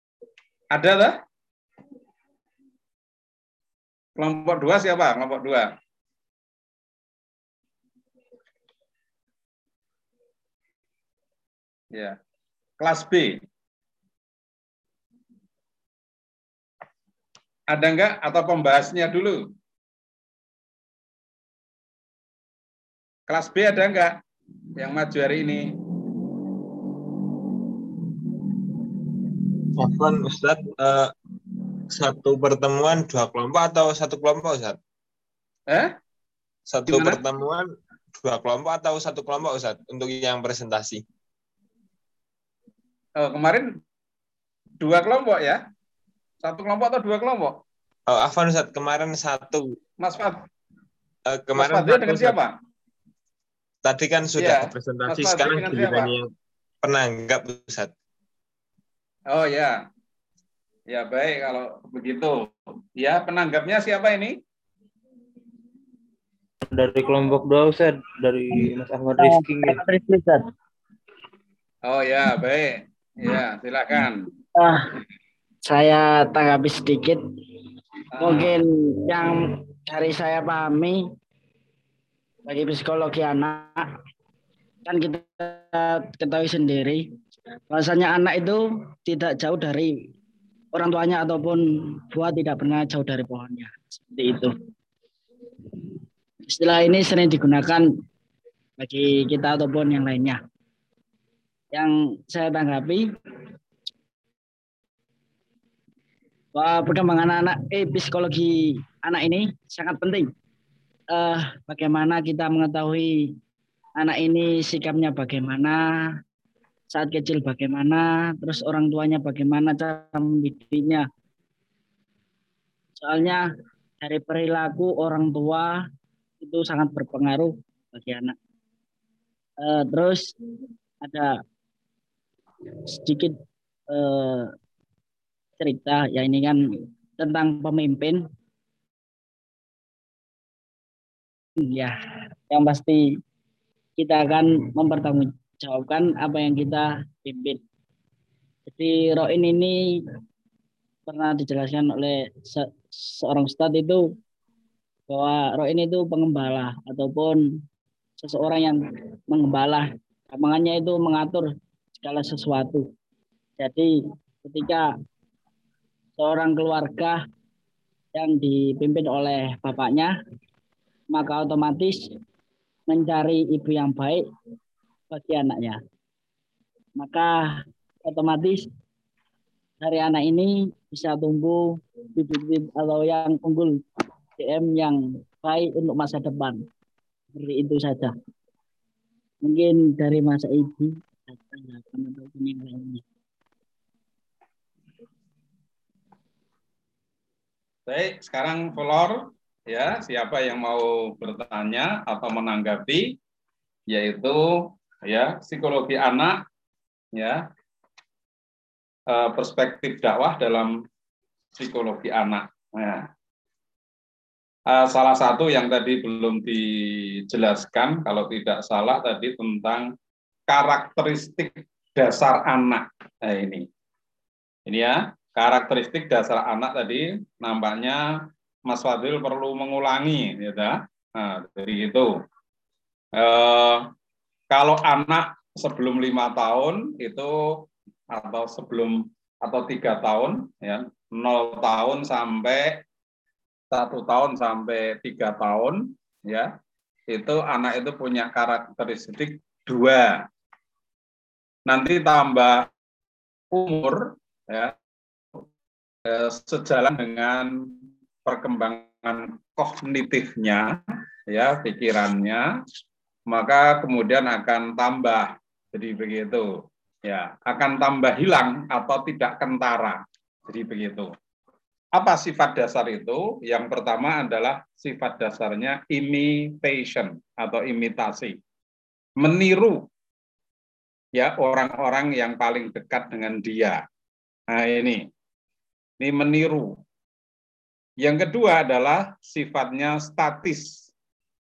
Ada lah? Kelompok dua siapa? Kelompok dua. Ya. Kelas B. Ada enggak atau pembahasnya dulu? Kelas B ada enggak yang maju hari ini? Afwan Ustaz, eh, satu pertemuan dua kelompok atau satu kelompok Ustaz? Eh? Satu Gimana? pertemuan dua kelompok atau satu kelompok Ustaz untuk yang presentasi? Oh, kemarin dua kelompok ya? Satu kelompok atau dua kelompok? Oh, Afwan Ustaz, kemarin satu. Mas Fad, Mas kemarin Fadil satu, dengan Ustaz. siapa? Tadi kan sudah Iya, presentasi, Mas sekarang giliran yang penanggap Ustaz. Oh ya. Ya baik kalau begitu. Ya penanggapnya siapa ini? dari kelompok dua Ustaz dari Mas Ahmad Rizky Oh ya baik. Ya silakan. Ah, saya tanggapi sedikit. Ah, Mungkin yang dari saya pahami bagi psikologi anak kan kita ketahui sendiri bahwasanya anak itu tidak jauh dari orang tuanya ataupun buah tidak pernah jauh dari pohonnya seperti itu. Istilah ini sering digunakan bagi kita ataupun yang lainnya. Yang saya tanggapi bahwa perkembangan anak eh psikologi anak ini sangat penting. Eh bagaimana kita mengetahui anak ini sikapnya bagaimana, saat kecil bagaimana, terus orang tuanya bagaimana cara mendidiknya. Soalnya dari perilaku orang tua itu sangat berpengaruh bagi anak. Eh, terus ada sedikit eh, cerita ya ini kan tentang pemimpin ya yang pasti kita akan mempertanggungjawabkan apa yang kita pimpin. Jadi Roin ini pernah dijelaskan oleh se- seorang ustadz itu bahwa Roin itu pengembala ataupun seseorang yang mengembala. Gampangnya itu mengatur segala sesuatu. Jadi ketika seorang keluarga yang dipimpin oleh bapaknya, maka otomatis mencari ibu yang baik bagi anaknya. Maka otomatis dari anak ini bisa tumbuh bibit-bibit atau yang unggul DM yang baik untuk masa depan. Seperti itu saja. Mungkin dari masa ibu ataupun yang lainnya. Baik, sekarang floor ya siapa yang mau bertanya atau menanggapi yaitu ya psikologi anak ya eh, perspektif dakwah dalam psikologi anak. Nah, eh, salah satu yang tadi belum dijelaskan kalau tidak salah tadi tentang karakteristik dasar anak. Nah, ini. Ini ya, karakteristik dasar anak tadi nampaknya Mas Fadil perlu mengulangi, ya. Nah, jadi itu. Kalau anak sebelum lima tahun itu atau sebelum atau tiga tahun, ya nol tahun sampai satu tahun sampai tiga tahun, ya itu anak itu punya karakteristik dua. Nanti tambah umur, ya eh, sejalan dengan perkembangan kognitifnya ya pikirannya maka kemudian akan tambah. Jadi begitu. Ya akan tambah hilang atau tidak kentara. Jadi begitu. Apa sifat dasar itu? Yang pertama adalah sifat dasarnya imitation atau imitasi. Meniru. Ya orang-orang yang paling dekat dengan dia. Nah ini. Ini meniru. Yang kedua adalah sifatnya statis.